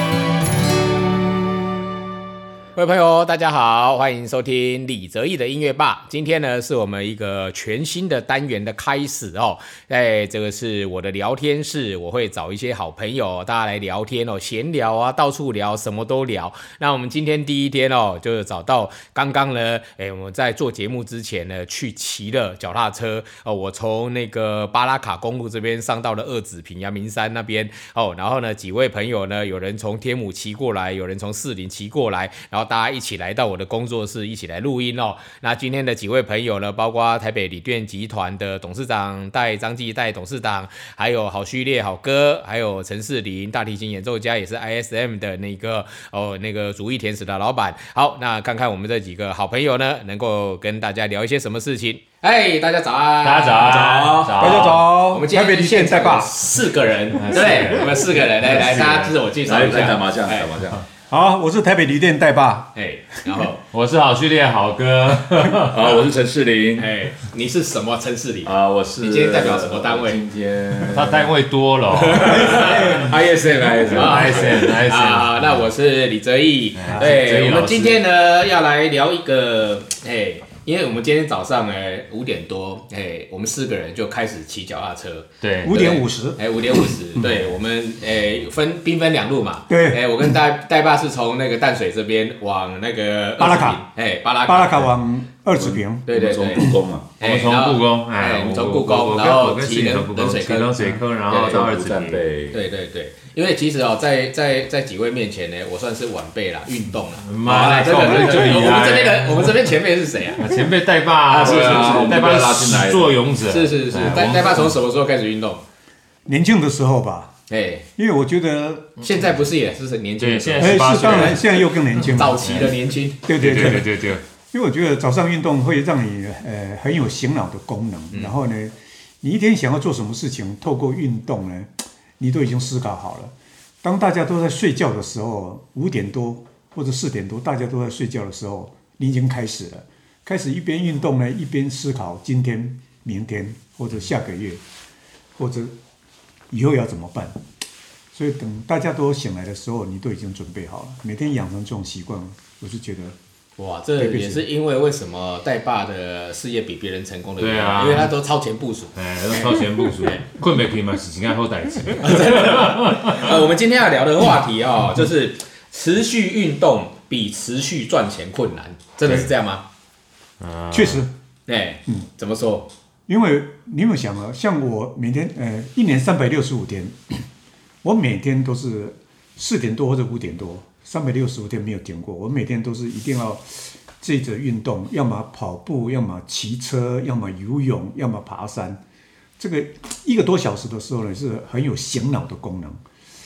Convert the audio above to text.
各位朋友，大家好，欢迎收听李泽义的音乐吧。今天呢，是我们一个全新的单元的开始哦。哎，这个是我的聊天室，我会找一些好朋友，大家来聊天哦，闲聊啊，到处聊，什么都聊。那我们今天第一天哦，就是找到刚刚呢，哎，我们在做节目之前呢，去骑了脚踏车哦，我从那个巴拉卡公路这边上到了二子坪阳明山那边哦，然后呢，几位朋友呢，有人从天母骑过来，有人从士林骑过来，然后。大家一起来到我的工作室，一起来录音哦。那今天的几位朋友呢，包括台北锂电集团的董事长戴张继戴董事长，还有好序列好哥，还有陈世林大提琴演奏家，也是 ISM 的那个哦那个如意甜食的老板。好，那看看我们这几个好朋友呢，能够跟大家聊一些什么事情。哎，大家早安！大家早安，大家早，我们今天台北离线在挂。四个 人，对，我们四个人来来，大家自我介绍来一来打下。麻将，哎打麻将。好，我是台北离店代爸，哎，然后我是好序列好哥，好，啊我是陈世林。哎，你是什么城市里？啊，我是。你今天代表什么单位今天他单位多了哦 ISM ISM。 ，nice and nice 啊 and，，那我是李泽义。啊泽对，我义们老师今天呢要来聊一个，哎，因为我们今天早上哎五点多，哎，我们四个人就开始骑脚踏车。对，五点五十，哎，五点五 十，对我们哎分兵分两路嘛。对哎，我跟戴戴爸是从那个淡水这边往那个巴拉卡二十坪，哎，巴拉巴拉卡。往二子坪，对对我对们，从故宫啊，我哎们从然后故宫，哎，我们从故我宫，跟然我后跟骑西冷从故宫冷水骑坑冷，水坑，然后对到二子战坪，备。对对对，因为其实哦，在在在几位面前呢，我算是晚辈啦，运动啦。妈真的真的，就你我啊们这边的我们这边前辈是谁啊？前辈带爸，是是是带爸拉进来始作俑者，是是是，哎戴我戴爸从什么时候开始运动？年轻的时候吧，哎，因为我觉得，现在不是也是很年轻的对，时候，现在哎，十八是岁当了然，，现在又更年轻早了，期的年轻。对对对对对对对，对，因为我觉得早上运动会让你呃很有醒脑的功能，然后呢，你一天想要做什么事情，透过运动呢，你都已经思考好了。当大家都在睡觉的时候，五点多或者四点多，大家都在睡觉的时候，你已经开始了，开始一边运动呢，一边思考今天、明天或者下个月，或者以后要怎么办。所以等大家都醒来的时候，你都已经准备好了。每天养成这种习惯，我是觉得哇，这也是因为为什么戴爸的事业比别人成功的原因，对啊因为他都超前部署。哎，都超前部署，困没困嘛，是情感后代志，呃，我们今天要聊的话题哦，就是持续运动比持续赚钱困难，真的是这样吗？啊确实。哎，怎么说？因为你有没有想啊，像我每天呃一年三百六十五天， 我每天都是四点多或者五点多，三百六十五天没有停过。我每天都是一定要这着运动，要么跑步，要么骑车，要么游泳，要么爬山。这个一个多小时的时候呢，是很有醒脑的功能。